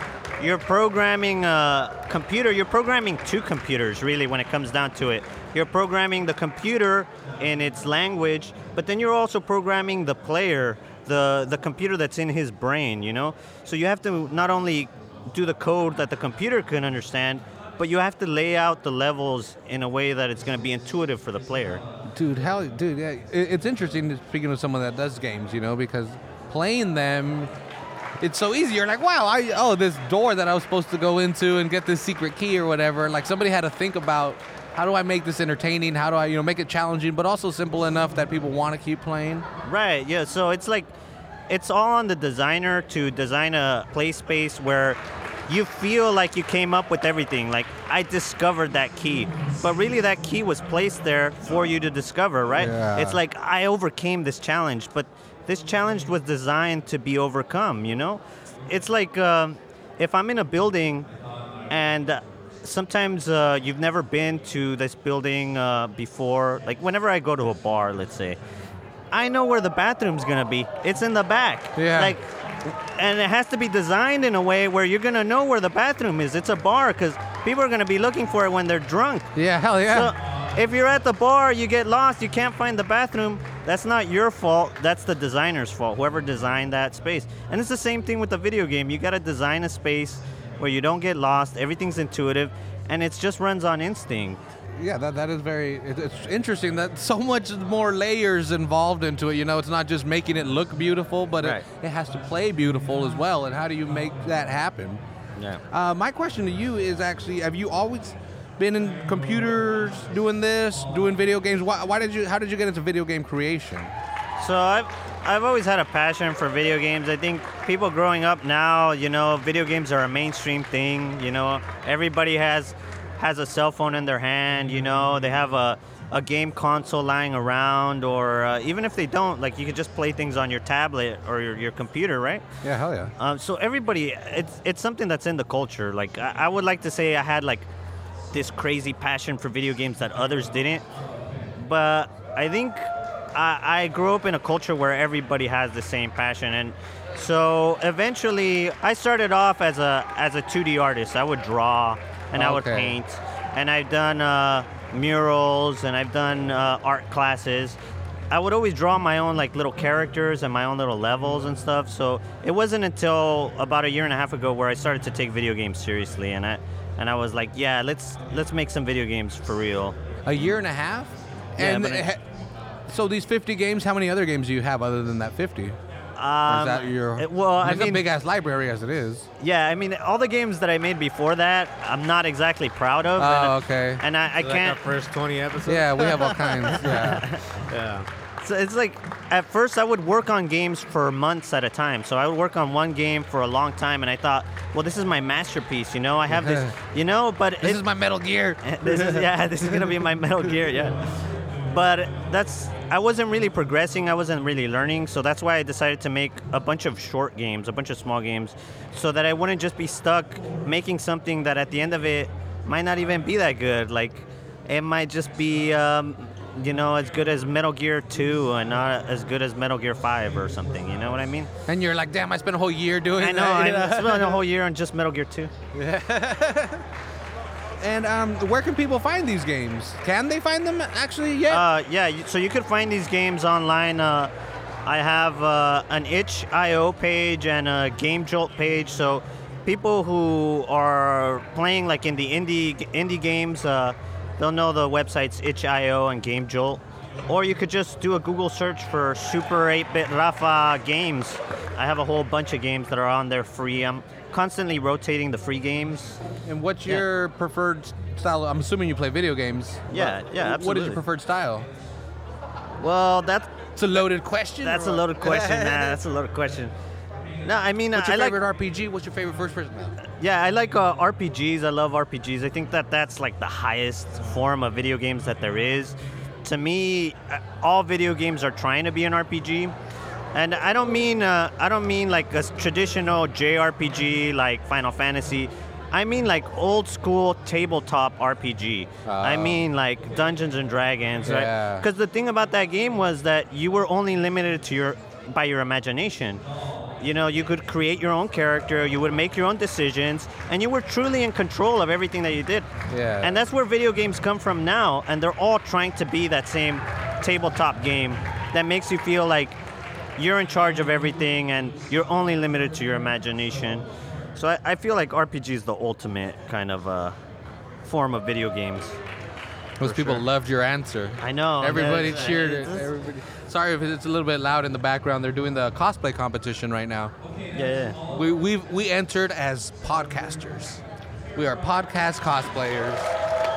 you're programming a computer. You're programming two computers, really, when it comes down to it. You're programming the computer in its language, but then you're also programming the player, the the computer that's in his brain. You know, so you have to not only do the code that the computer can understand, but you have to lay out the levels in a way that it's going to be intuitive for the player. dude hell dude yeah, it, it's interesting to- speaking to someone that does games you know because playing them it's so easy you're like wow i oh this door that i was supposed to go into and get this secret key or whatever like somebody had to think about how do i make this entertaining how do i you know make it challenging but also simple enough that people want to keep playing Right. Yeah. So it's like, it's all on the designer to design a play space where you feel like you came up with everything. Like I discovered that key, but really that key was placed there for you to discover. Right. Yeah. It's like I overcame this challenge, but this challenge was designed to be overcome. You know, it's like um, if I'm in a building and uh, sometimes uh, you've never been to this building uh, before like whenever i go to a bar let's say I know where the bathroom's gonna be. It's in the back. Yeah. Like, and it has to be designed in a way where you're gonna know where the bathroom is. It's a bar because people are gonna be looking for it when they're drunk. yeah hell yeah So if you're at the bar, you get lost, you can't find the bathroom. That's not your fault. That's the designer's fault. Whoever designed that space. And it's the same thing with the video game. You gotta design a space where you don't get lost. Everything's intuitive, and it just runs on instinct. yeah that, that is very it, it's interesting that so much more layers involved into it you know it's not just making it look beautiful but Right. it, it has to play beautiful as well and how do you make that happen Yeah. Uh, my question to you is actually: Have you always been in computers, doing this, doing video games? Why, why did you? How did you get into video game creation? So I've I've always had a passion for video games. I think people growing up now, you know, video games are a mainstream thing. You know, everybody has has a cell phone in their hand. You know, they have a a game console lying around, or uh, even if they don't, like you could just play things on your tablet or your, your computer, right? Yeah, hell yeah. Um, so everybody, it's it's something that's in the culture. Like I, I would like to say I had like this crazy passion for video games that others didn't, but I think I, I grew up in a culture where everybody has the same passion, and so eventually I started off as a as a 2D artist. I would draw and I would Okay. paint, and I've done uh, murals and I've done uh, art classes. I would always draw my own like little characters and my own little levels and stuff. So it wasn't until about a year and a half ago where I started to take video games seriously, and I and I was like, yeah, let's let's make some video games for real. A year and a half. Yeah, and but I- ha- so these 50 games. How many other games do you have other than that 50? Um, is that your? it- well, I that's a mean, big ass library as it is. yeah, I mean, all the games that I made before that, I'm not exactly proud of. Oh, and, okay. And I, I like our can't. first 20 episodes. Yeah, we have all kinds. Yeah. Yeah. So it's like at first I would work on games for months at a time. So I would work on one game for a long time, and I thought, well, this is my masterpiece. You know, I have this. You know, but this it- is my Metal Gear. this is yeah, this is gonna be my Metal Gear, yeah. But that's I wasn't really progressing, I wasn't really learning, so that's why I decided to make a bunch of short games, a bunch of small games, so that I wouldn't just be stuck making something that at the end of it might not even be that good. Like it might just be um, you know as good as Metal Gear 2 and not as good as Metal Gear 5 or something. You know what I mean? And you're like, damn, I spent a whole year doing. I know that. I spent a whole year on just Metal Gear 2. And um, where can people find these games? Can they find them actually yet? Uh, yeah, you- so you could find these games online. Uh, I have uh, an itch.io page and a Game Jolt page. So people who are playing like in the indie indie games, uh, they'll know the websites itch.io and Game Jolt. Or you could just do a Google search for Super 8-Bit Rafa games. I have a whole bunch of games that are on there free. I'm constantly rotating the free games. And what's your preferred style? I'm assuming you play video games. What- Yeah, yeah, What is absolutely. your preferred style? Well, that's It's a loaded question. that's a or- loaded question. nah, that's a loaded question. No, I mean What's your I like favorite RPG? What's your favorite first person? No. Yeah, I like uh, RPGs. I love RPGs. I think that that's like the highest form of video games that there is. To me, uh, all video games are trying to be an RPG, and I don't mean uh, I don't mean like a s- traditional JRPG like Final Fantasy. I mean like old school tabletop RPG. I Oh. mean like Dungeons and Dragons, Yeah. right? Because the thing about that game was that you were only limited to your by your imagination. You know, you could create your own character, you would make your own decisions, and you were truly in control of everything that you did. Yeah. And that's where video games come from now, and they're all trying to be that same tabletop game that makes you feel like you're in charge of everything and you're only limited to your imagination. So I, I feel like RPG is the ultimate kind of uh, form of video games. Most people loved your answer. I know. Everybody that's- cheered. it's just- Everybody. Sorry if it's a little bit loud in the background. They're doing the cosplay competition right now. Yeah, yeah. We we we entered as podcasters. We are podcast cosplayers.